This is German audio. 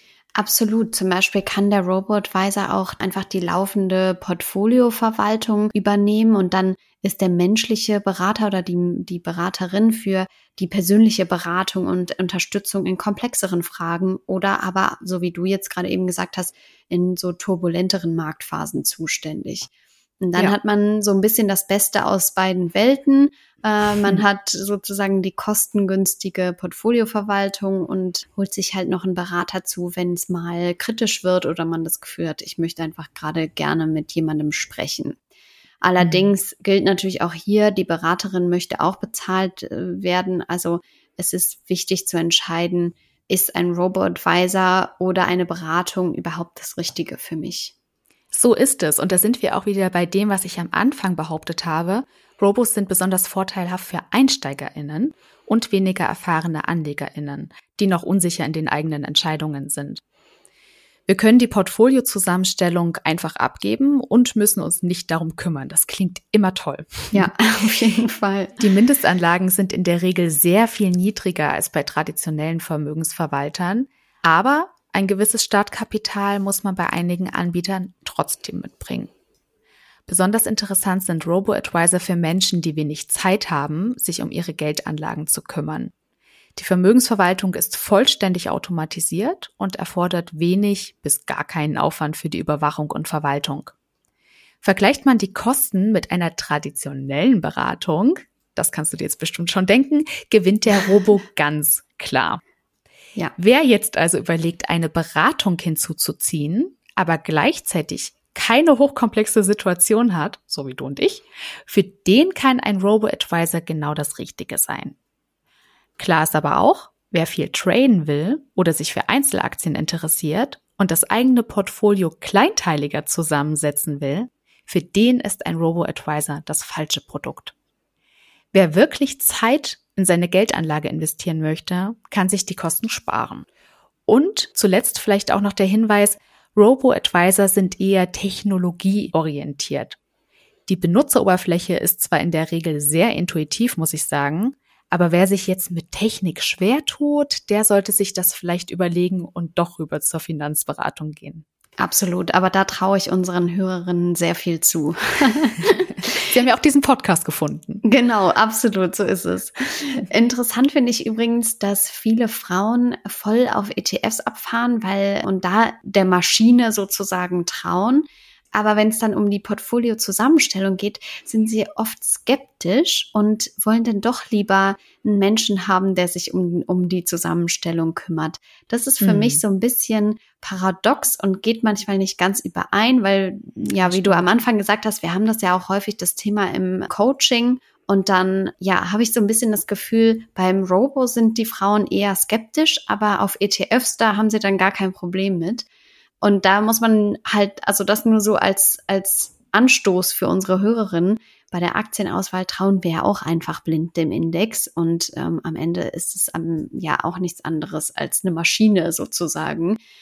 Absolut. Zum Beispiel kann der Robo-Advisor auch einfach die laufende Portfolioverwaltung übernehmen und dann ist der menschliche Berater oder die, die Beraterin für die persönliche Beratung und Unterstützung in komplexeren Fragen oder aber, so wie du jetzt gerade eben gesagt hast, in so turbulenteren Marktphasen zuständig. Und dann ja. hat man so ein bisschen das Beste aus beiden Welten. Äh, man mhm. hat sozusagen die kostengünstige Portfolioverwaltung und holt sich halt noch einen Berater zu, wenn es mal kritisch wird oder man das Gefühl hat, ich möchte einfach gerade gerne mit jemandem sprechen. Allerdings mhm. gilt natürlich auch hier, die Beraterin möchte auch bezahlt äh, werden. Also es ist wichtig zu entscheiden, ist ein Robo-Advisor oder eine Beratung überhaupt das Richtige für mich? So ist es. Und da sind wir auch wieder bei dem, was ich am Anfang behauptet habe. Robos sind besonders vorteilhaft für EinsteigerInnen und weniger erfahrene AnlegerInnen, die noch unsicher in den eigenen Entscheidungen sind. Wir können die Portfoliozusammenstellung einfach abgeben und müssen uns nicht darum kümmern. Das klingt immer toll. Ja, auf jeden Fall. Die Mindestanlagen sind in der Regel sehr viel niedriger als bei traditionellen Vermögensverwaltern. Aber ein gewisses Startkapital muss man bei einigen Anbietern trotzdem mitbringen. Besonders interessant sind Robo-Advisor für Menschen, die wenig Zeit haben, sich um ihre Geldanlagen zu kümmern. Die Vermögensverwaltung ist vollständig automatisiert und erfordert wenig bis gar keinen Aufwand für die Überwachung und Verwaltung. Vergleicht man die Kosten mit einer traditionellen Beratung, das kannst du dir jetzt bestimmt schon denken, gewinnt der Robo ganz klar. Ja. Wer jetzt also überlegt, eine Beratung hinzuzuziehen, aber gleichzeitig keine hochkomplexe Situation hat, so wie du und ich, für den kann ein Robo-Advisor genau das Richtige sein. Klar ist aber auch, wer viel traden will oder sich für Einzelaktien interessiert und das eigene Portfolio kleinteiliger zusammensetzen will, für den ist ein Robo-Advisor das falsche Produkt. Wer wirklich Zeit in seine Geldanlage investieren möchte, kann sich die Kosten sparen. Und zuletzt vielleicht auch noch der Hinweis, Robo-Advisor sind eher technologieorientiert. Die Benutzeroberfläche ist zwar in der Regel sehr intuitiv, muss ich sagen, aber wer sich jetzt mit Technik schwer tut, der sollte sich das vielleicht überlegen und doch rüber zur Finanzberatung gehen. Absolut, aber da traue ich unseren Hörerinnen sehr viel zu. Sie haben ja auch diesen Podcast gefunden. Genau, absolut, so ist es. Interessant finde ich übrigens, dass viele Frauen voll auf ETFs abfahren, weil und da der Maschine sozusagen trauen. Aber wenn es dann um die Portfolio-Zusammenstellung geht, sind sie oft skeptisch und wollen dann doch lieber einen Menschen haben, der sich um, um die Zusammenstellung kümmert. Das ist für mhm. mich so ein bisschen paradox und geht manchmal nicht ganz überein, weil, ja, wie du am Anfang gesagt hast, wir haben das ja auch häufig das Thema im Coaching. Und dann, ja, habe ich so ein bisschen das Gefühl, beim Robo sind die Frauen eher skeptisch, aber auf ETFs, da haben sie dann gar kein Problem mit. Und da muss man halt, also das nur so als, als Anstoß für unsere Hörerinnen. Bei der Aktienauswahl trauen wir ja auch einfach blind dem Index und ähm, am Ende ist es ähm, ja auch nichts anderes als eine Maschine sozusagen